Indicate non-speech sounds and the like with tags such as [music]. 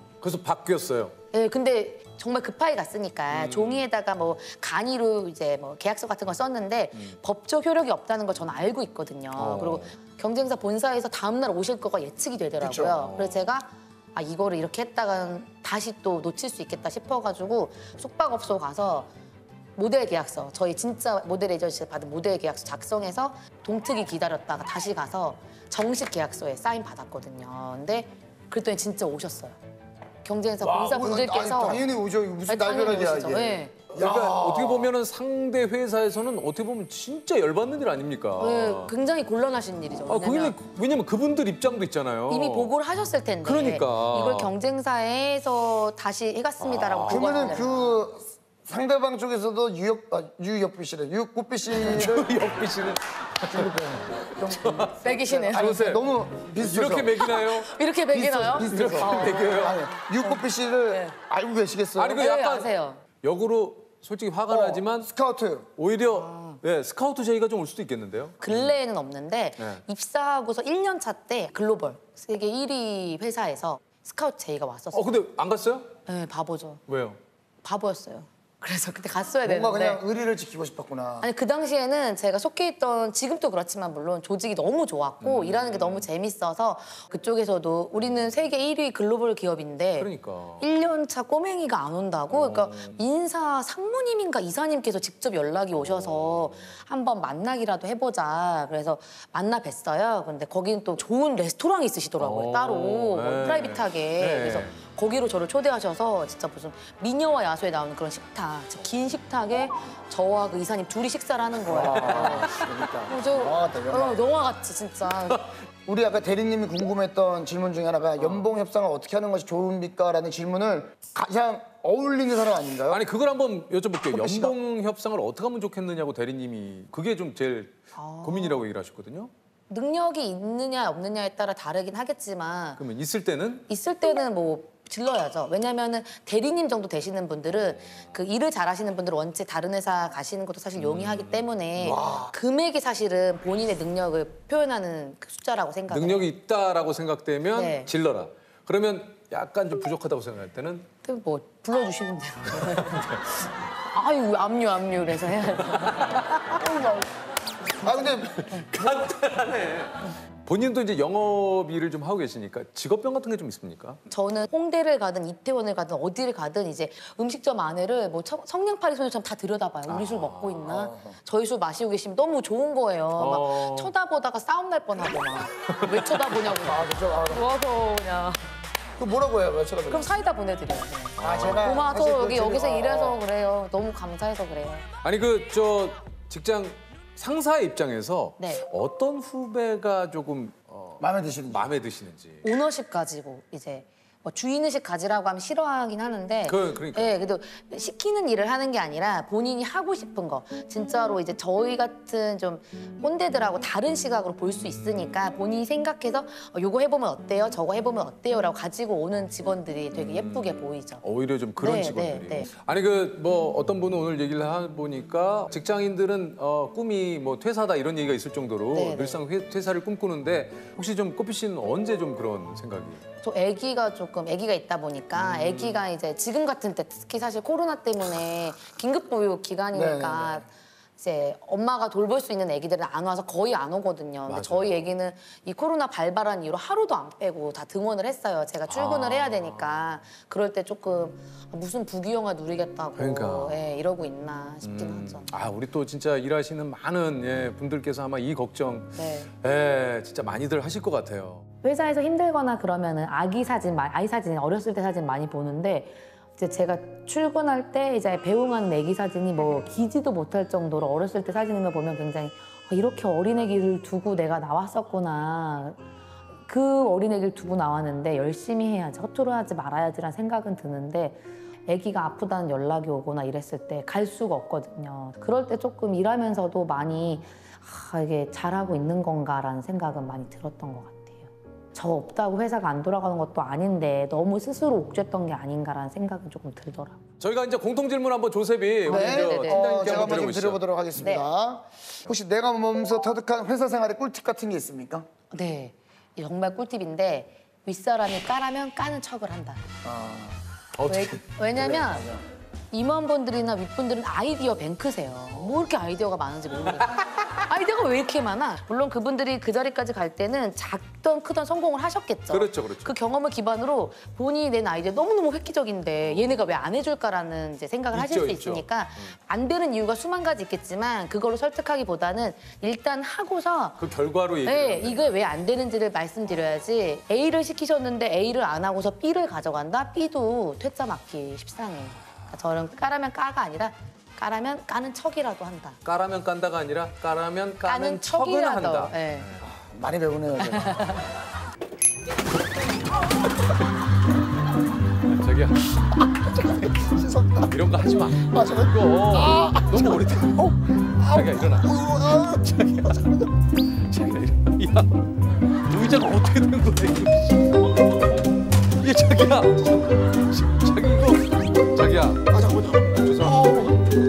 그래서 바뀌었어요. 예, 근데 정말 급하게 갔으니까 음. 종이에다가 뭐 간이로 이제 뭐 계약서 같은 걸 썼는데 법적 효력이 없다는 걸 저는 알고 있거든요. 음. 어. 그리고 경쟁사 본사에서 다음 날 오실 거가 예측이 되더라고요. 그쵸. 그래서 제가 아 이거를 이렇게 했다가 다시 또 놓칠 수 있겠다 싶어가지고 숙박업소 가서 모델 계약서 저희 진짜 모델 에이전시에서 받은 모델 계약서 작성해서 동특이 기다렸다가 다시 가서 정식 계약서에 사인 받았거든요. 근데 그랬더니 진짜 오셨어요. 경쟁사 와, 본사 아니, 분들께서 당연히 오죠. 이거 무슨 당연히 날벼락이야 오시죠. 이게. 네. 그러니까 어떻게 보면은 상대 회사에서는 어떻게 보면 진짜 열받는 일 아닙니까? 네, 굉장히 곤란하신 일이죠. 아, 왜냐면 왜냐면, 왜냐면 그분들 입장도 있잖아요. 이미 보고를 하셨을 텐데 그러니까. 이걸 경쟁사에서 다시 해갔습니다라고 보고를 그러면은 하네요. 그 상대방 쪽에서도 유역 아, 유역비 씨래 유꽃비 씨를 [laughs] 역비 씨는 매기시네요. 아니, 조셉. 너무 비슷해서 이렇게 매기나요? [laughs] 이렇게 매기나요? 비슷해서 어. 매겨요? 아니 유꽃비 씨를 네. 알고 계시겠어요? 아니 그 네, 약간 아세요. 역으로 솔직히 화가 어, 나지만 스카우트 오히려 아. 예, 스카우트 제의가 좀 올 수도 있겠는데요. 근래에는 없는데 네. 입사하고서 1년 차 때 글로벌 세계 1위 회사에서 스카우트 제의가 왔었어요. 어 근데 안 갔어요? 네, 바보죠. 왜요? 바보였어요. 그래서 그때 갔어야 되는데. 뭔가 그냥 의리를 지키고 싶었구나. 아니 그 당시에는 제가 속해 있던 지금도 그렇지만 물론 조직이 너무 좋았고 음. 일하는 게 너무 재밌어서 그쪽에서도 우리는 세계 1위 글로벌 기업인데 그러니까. 1년 차 꼬맹이가 안 온다고 그러니까 어. 인사 상무님인가 이사님께서 직접 연락이 오셔서 한번 만나기라도 해보자 그래서 만나 뵀어요 근데 거기는 또 좋은 레스토랑이 있으시더라고요 어. 따로 뭐 네. 프라이빗하게 네. 그래서 거기로 저를 초대하셔서 진짜 무슨 미녀와 야수에 나오는 그런 식탁 진짜 긴 식탁에 저와 그 이사님 둘이 식사를 하는 거예요 그러니까. 어, 저, 영화 같다, 영화. 어, 영화 같지 진짜 [laughs] 우리 아까 대리님이 궁금했던 질문 중에 하나가 연봉 협상을 어떻게 하는 것이 좋습니까라는 질문을 가장 어울리는 사람 아닌가요? 아니 그걸 한번 여쭤볼게요. 연봉 협상을 어떻게 하면 좋겠느냐고 대리님이 그게 좀 제일 아. 고민이라고 얘기를 하셨거든요. 능력이 있느냐 없느냐에 따라 다르긴 하겠지만 그러면 있을 때는 있을 때는 뭐 질러야죠. 왜냐면은 대리님 정도 되시는 분들은 그 일을 잘하시는 분들은 원체 다른 회사 가시는 것도 사실 용이하기 때문에 금액이 사실은 본인의 능력을 표현하는 그 숫자라고 생각해요. 능력이 있다라고 생각되면 네. 질러라. 그러면 약간 좀 부족하다고 생각할 때는 그뭐 불러주시면 돼요. [laughs] 아유 압류 압류 그래서 해야 돼. 아 근데 [laughs] 본인도 이제 영업 일을 좀 하고 계시니까 직업병 같은 게 좀 있습니까? 저는 홍대를 가든 이태원을 가든 어디를 가든 이제 음식점 안에를 뭐 청- 성냥팔이 소녀처럼 다 들여다봐요. 우리 술 먹고 있나? 저희 술 마시고 계시면 너무 좋은 거예요. 어. 막 쳐다보다가 싸움 날 뻔하고 막 왜 쳐다보냐고. 아 그죠. 아, 좋아서 그냥. 그 뭐라고 해요? 왜 쳐다보세요? 그럼 사이다 보내드려요. 아 제가 고마워. 사실 저 그 여기 여기서 아, 일해서 그래요. 너무 감사해서 그래요. 아니 그 저 직장 상사의 입장에서 네. 어떤 후배가 조금 어, 마음에 드시는지. 마음에 드시는지. 오너십 가지고 이제 뭐 주인의식 가지라고 하면 싫어하긴 하는데 그- 그러니까. 예, 그래도 시키는 일을 하는 게 아니라 본인이 하고 싶은 거 진짜로 이제 저희 같은 좀 꼰대들하고 다른 시각으로 볼 수 있으니까 본인이 생각해서 어, 요거 해보면 어때요? 저거 해보면 어때요?라고 가지고 오는 직원들이 되게 예쁘게 보이죠. 오히려 좀 그런 네, 직원들이. 네, 네. 아니 그 뭐 어떤 분은 오늘 얘기를 해 보니까 직장인들은 어, 꿈이 뭐 퇴사다 이런 얘기가 있을 정도로 네, 네. 늘상 회- 퇴사를 꿈꾸는데 혹시 좀 꼬피 씨는 언제 좀 그런 생각이? 저 아기가 조금 아기가 있다 보니까 음. 아기가 이제 지금 같은 때 특히 사실 코로나 때문에 긴급 보육 기간이니까 네, 네, 이제 엄마가 돌볼 수 있는 아기들은 안 와서 거의 안 오거든요. 근데 맞아요. 저희 아기는 이 코로나 발발한 이후로 하루도 안 빼고 다 등원을 했어요. 제가 출근을 아. 해야 되니까 그럴 때 조금 아, 무슨 부귀영화 누리겠다고 그러니까. 예, 이러고 있나 싶긴 하죠. 아 우리 또 진짜 일하시는 많은 예, 분들께서 아마 이 걱정 네. 예, 진짜 많이들 하실 것 같아요. 회사에서 힘들거나 그러면은 아기 사진, 마- 아이 사진 어렸을 때 사진 많이 보는데 이제 제가 출근할 때 이제 배웅하는 아기 사진이 뭐 기지도 못할 정도로 어렸을 때 사진을 보면 굉장히 아, 이렇게 어린 아기를 두고 내가 나왔었구나. 그 어린 아기를 두고 나왔는데 열심히 해야지 허투루 하지 말아야지라는 생각은 드는데 아기가 아프다는 연락이 오거나 이랬을 때 갈 수가 없거든요. 그럴 때 조금 일하면서도 많이 아, 이게 잘하고 있는 건가라는 생각은 많이 들었던 것 같아요. 저 없다고 회사가 안 돌아가는 것도 아닌데 너무 스스로 옥죄했던 게 아닌가라는 생각은 조금 들더라고요. 저희가 이제 공통 질문 한번 조셉이 우리 네, 저 네, 네. 어, 팀장님께 제가 한번 한번 좀 드려보시죠. 드려보도록 하겠습니다. 혹시 내가 몸소 터득한 회사 생활의 꿀팁 같은 게 있습니까? 네, 이 정말 꿀팁인데 윗사람이 까라면 까는 척을 한다. 어떻게? 왜, 냐면 임원분들이나 윗분들은 아이디어 뱅크세요. 뭐 이렇게 아이디어가 많은지 모르겠어요. 아이디어가 왜 이렇게 많아? 물론 그분들이 그 자리까지 갈 때는 작던 크던 성공을 하셨겠죠. 그렇죠, 그렇죠. 그 경험을 기반으로 본인이 낸 아이디어 너무너무 획기적인데 얘네가 왜 안 해줄까라는 이제 생각을 하실 있죠, 수 있죠. 있으니까 안 되는 이유가 수만 가지 있겠지만 그걸로 설득하기보다는 일단 하고서 그 결과로 얘기를 네, 하면 이게 왜 안 되는지를 말씀드려야지 A를 시키셨는데 A를 안 하고서 B를 가져간다? B도 퇴짜 맞기 십상해. 그러니까 저는 까라면 까가 아니라 까라면 까는 척이라도 한다. 까라면 깐다가 아니라 까라면 까는 까는 척은 척이라도. 한다. 예. 많이 배우네요. 제가. 자기야. 이런 거 하지 마. 맞아. 이거 너무 오래돼. 자기야 일어나. 자기야. 자기야 일어나. 야 의자가 어떻게 된